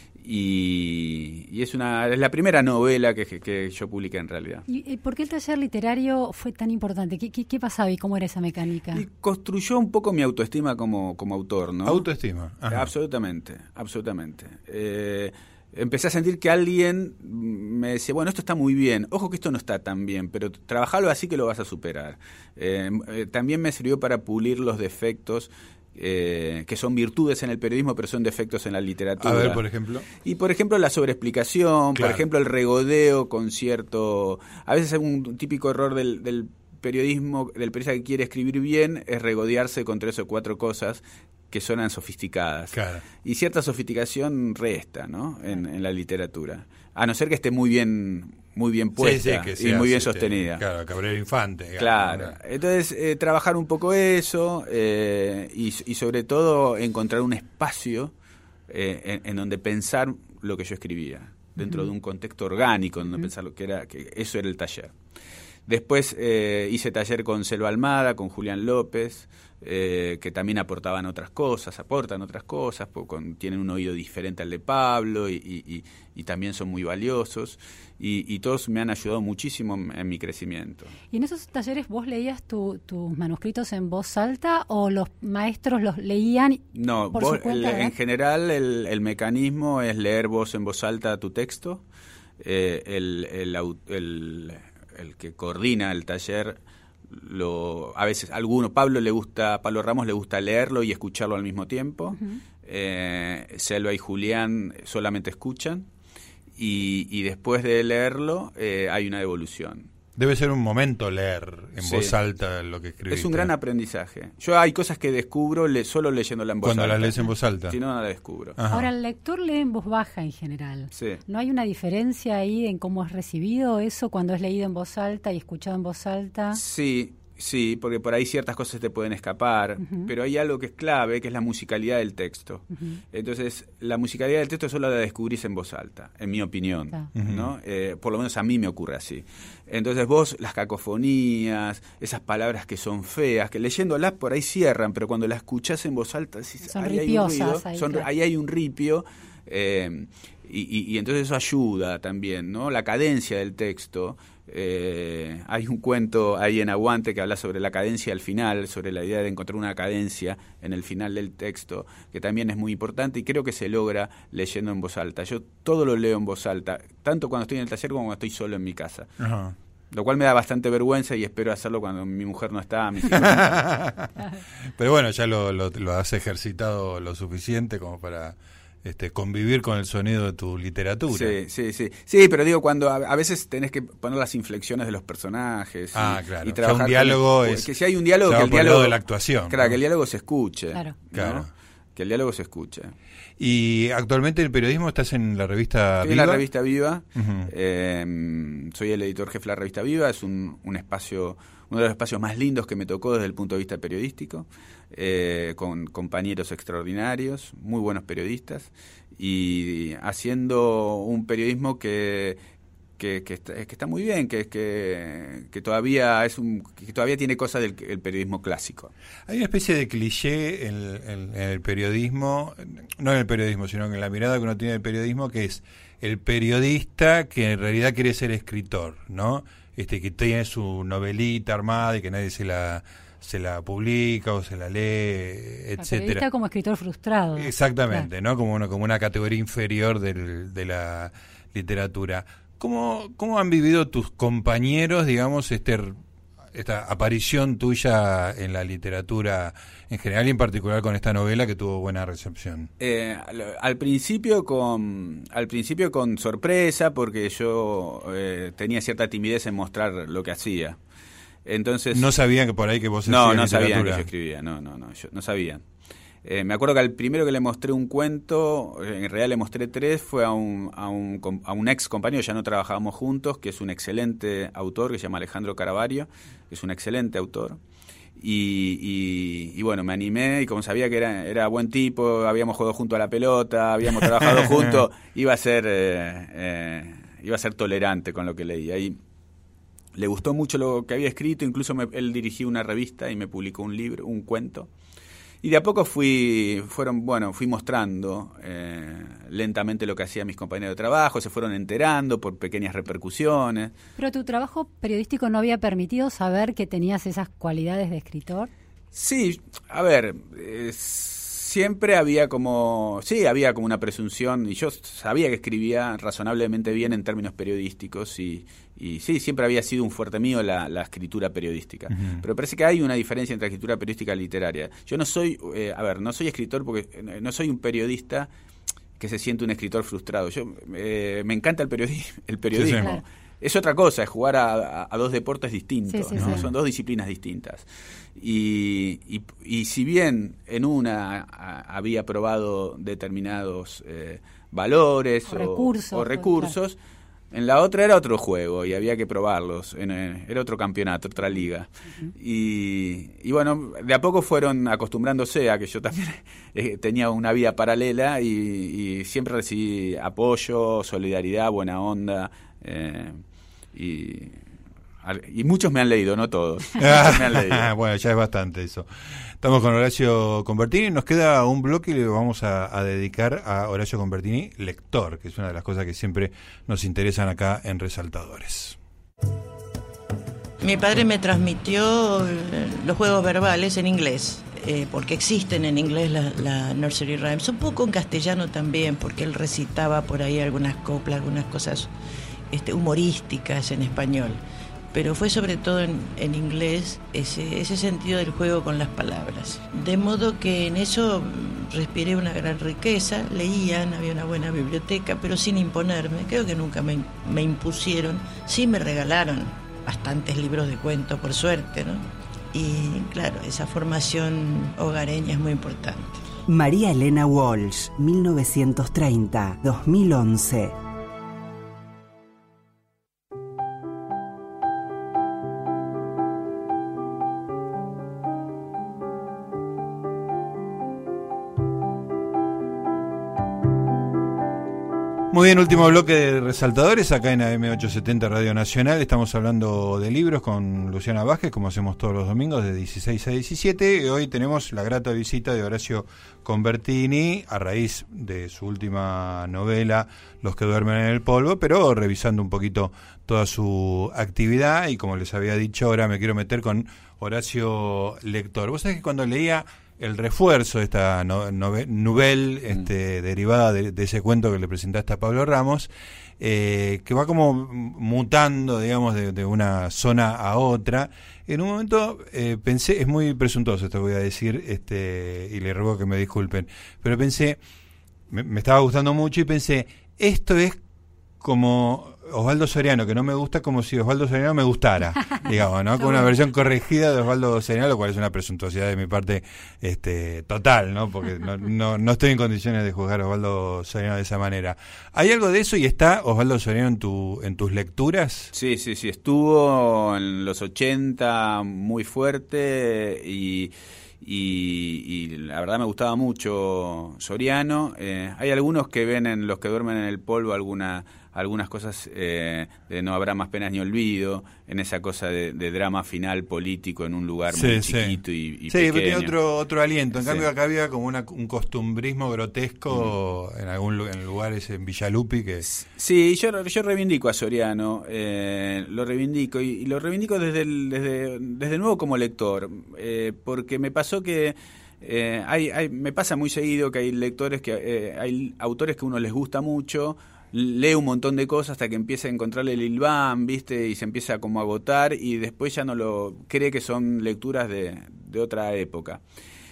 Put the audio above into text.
y, es una es la primera novela que, que, yo publiqué en realidad. ¿Y por qué el taller literario fue tan importante? ¿Qué, qué, pasaba y cómo era esa mecánica? Y construyó un poco mi autoestima como, como autor, ¿no? Autoestima. Absolutamente, absolutamente. Eh, empecé a sentir que alguien me decía, bueno, esto está muy bien, ojo que esto no está tan bien, pero trabajalo así que lo vas a superar. Eh, eh, también me sirvió para pulir los defectos eh, que son virtudes en el periodismo, pero son defectos en la literatura. A ver, por ejemplo. Y por ejemplo, la sobreexplicación, por ejemplo, el regodeo con cierto. A veces un típico error del, periodismo, del periodista que quiere escribir bien, es regodearse con tres o cuatro cosas que suenan sofisticadas. Y cierta sofisticación resta, ¿no? En, en la literatura. A no ser que esté muy bien muy bien puesta y muy bien sostenida. Claro, Cabrera Infante. Claro. Entonces, eh, trabajar un poco eso eh, y, sobre todo encontrar un espacio eh, en, donde pensar lo que yo escribía, dentro de un contexto orgánico, donde pensar lo que era, que eso era el taller. Después hice taller con Selva Almada, con Julián López, que también aportaban otras cosas, aportan otras cosas, tienen un oído diferente al de Pablo y, y también son muy valiosos y, todos me han ayudado muchísimo en, mi crecimiento. ¿Y en esos talleres vos leías tus manuscritos en voz alta o los maestros los leían? No, en general el, mecanismo es leer vos en voz alta tu texto. Eh, el, el, que coordina el taller lo a veces alguno Pablo le gusta Pablo Ramos le gusta leerlo y escucharlo al mismo tiempo. Eh, Selva y Julián solamente escuchan. Y, después de leerlo eh, hay una evolución. Debe ser un momento leer en voz alta lo que escribiste. Es un gran aprendizaje. Yo hay cosas que descubro le, solo leyéndola en voz alta. Cuando las lees en voz alta. Si no, no la descubro. Ahora, el lector lee en voz baja en general. ¿No hay una diferencia ahí en cómo es recibido eso cuando es leído en voz alta y escuchado en voz alta? Sí, Sí, porque por ahí ciertas cosas te pueden escapar, pero hay algo que es clave, que es la musicalidad del texto. Entonces, la musicalidad del texto solo la descubrís en voz alta, en mi opinión, ¿no? Eh, por lo menos a mí me ocurre así. Entonces vos, las cacofonías, esas palabras que son feas, que leyéndolas por ahí cierran, pero cuando las escuchás en voz alta, son ahí hay un ruido, ahí, hay un ripio, eh, y, y entonces eso ayuda también, ¿no? La cadencia del texto eh, hay un cuento ahí en Aguante que habla sobre la cadencia al final, sobre la idea de encontrar una cadencia en el final del texto, que también es muy importante y creo que se logra leyendo en voz alta. Yo todo lo leo en voz alta, tanto cuando estoy en el taller como cuando estoy solo en mi casa. Lo cual me da bastante vergüenza y espero hacerlo cuando mi mujer no está. Pero bueno, ya lo, lo has ejercitado lo suficiente como para este, convivir con el sonido de tu literatura. Sí, sí, sí. Sí, pero digo, cuando a, veces tenés que poner las inflexiones de los personajes. Ah, claro. Y trabajar. un diálogo es. Que si hay un diálogo, que el diálogo. de la actuación. Claro, que el diálogo se escuche. Claro. claro. Que el diálogo se escuche. Y actualmente el periodismo estás en la revista Viva. en la revista Viva. Em, soy el editor jefe de la revista Viva. Es un, un espacio, uno de los espacios más lindos que me tocó desde el punto de vista periodístico. Eh, con compañeros extraordinarios, muy buenos periodistas, y haciendo un periodismo que, que, está, muy bien, que, que, todavía es un, que todavía tiene cosas del periodismo clásico. Hay una especie de cliché en, el periodismo, no en el periodismo, sino en la mirada que uno tiene del periodismo, que es el periodista que en realidad quiere ser escritor, ¿no? Este que tiene su novelita armada y que nadie se la se la publica o se la lee, etcétera. Está como escritor frustrado. Exactamente, ¿no? Como una, como una categoría inferior del, de la literatura. ¿Cómo, ¿Cómo han vivido tus compañeros, digamos, este, esta aparición tuya en la literatura en general y en particular con esta novela que tuvo buena recepción? Eh, al, principio con al principio con sorpresa porque yo eh, tenía cierta timidez en mostrar lo que hacía. Entonces no sabían que por ahí que vos no no sabían que yo escribía no no no no sabían Eh, me acuerdo que al primero que le mostré un cuento, en realidad le mostré tres, fue a un, a un, a un ex compañero, ya no trabajábamos juntos, que es un excelente autor, que se llama Alejandro Caravario, que es un excelente autor. Y, y, bueno, me animé y como sabía que era, era buen tipo, habíamos jugado junto a la pelota, habíamos trabajado juntos, iba a ser eh, eh, iba a ser tolerante con lo que leía. Y le gustó mucho lo que había escrito, incluso él dirigió una revista y me publicó un libro, un cuento y de a poco fui, fueron, bueno, fui mostrando eh, lentamente lo que hacían mis compañeros de trabajo, se fueron enterando por pequeñas repercusiones. Pero tu trabajo periodístico no había permitido saber que tenías esas cualidades de escritor. Sí, a ver, siempre había como, sí, había como una presunción, y yo sabía que escribía razonablemente bien en términos periodísticos, y, y sí, siempre había sido un fuerte mío la, escritura periodística. Pero parece que hay una diferencia entre escritura periodística y literaria. Yo no soy, eh, a ver, no soy escritor porque eh, no soy un periodista que se siente un escritor frustrado. Yo eh, me encanta el. El periodismo. Es otra cosa, es jugar a, dos deportes distintos, son dos disciplinas distintas. Y, y, si bien en una había probado determinados valores o recursos, en la otra era otro juego y había que probarlos. Eh, era otro campeonato, otra liga. y, bueno, de a poco fueron acostumbrándose a que yo también eh, tenía una vida paralela y, siempre recibí apoyo, solidaridad, buena onda. Eh, y y muchos me han leído, no todos. bueno, ya es bastante eso. Estamos con Horacio Convertini. Nos queda un bloque y le vamos a, dedicar a Horacio Convertini, lector, que es una de las cosas que siempre nos interesan acá en Resaltadores. Mi padre me transmitió eh, los juegos verbales en inglés. Eh, porque existen en inglés la, nursery rhymes, un poco en castellano también, porque él recitaba por ahí algunas coplas, algunas cosas este, humorísticas en español pero fue sobre todo en, inglés ese, ese, sentido del juego con las palabras. De modo que en eso respiré una gran riqueza, leían, había una buena biblioteca, pero sin imponerme, creo que nunca me, me impusieron, sí me regalaron bastantes libros de cuento, por suerte, ¿no? Y claro, esa formación hogareña es muy importante. María Elena Walsh, 1930-2011. Muy bien, último bloque de resaltadores acá en AM870 Radio Nacional. Estamos hablando de libros con Luciana Vázquez, como hacemos todos los domingos de 16 a 17. Y hoy tenemos la grata visita de Horacio Convertini a raíz de su última novela, Los que duermen en el polvo, pero revisando un poquito toda su actividad. Y como les había dicho, ahora me quiero meter con Horacio Lector. Vos sabés que cuando leía el refuerzo de esta novela mm. este, derivada de, ese cuento que le presentaste a Pablo Ramos, eh, que va como mutando, digamos, de, una zona a otra. En un momento eh, pensé, es muy presuntuoso esto que voy a decir, este, y le ruego que me disculpen, pero pensé, me estaba gustando mucho y pensé, esto es como Osvaldo Soriano, que no me gusta como si Osvaldo Soriano me gustara, digamos, ¿no? Con una versión corregida de Osvaldo Soriano, lo cual es una presuntuosidad de mi parte este, total, ¿no? Porque no, no, no estoy en condiciones de juzgar a Osvaldo Soriano de esa manera. ¿Hay algo de eso y está Osvaldo Soriano en, tu, en tus lecturas? Sí, sí, sí, estuvo en los 80 muy fuerte y... Y, la verdad me gustaba mucho Soriano. Eh, hay algunos que ven en los que duermen en el polvo alguna algunas cosas eh, de no habrá más penas ni olvido, en esa cosa de, drama final político en un lugar muy chiquito y, y, sí, pequeño. tiene otro, otro aliento. En cambio acá había como un costumbrismo grotesco en algún en lugares en Villalupi que... Sí, yo, yo reivindico a Soriano, eh, lo reivindico y, lo reivindico desde, el, desde, desde nuevo como lector, eh, porque me pasó que... hay, hay, me pasa muy seguido que hay lectores que hay autores que a uno les gusta mucho lee un montón de cosas hasta que empieza a encontrarle el ilván, ¿viste? Y se empieza como a agotar y después ya no lo cree que son lecturas de, otra época.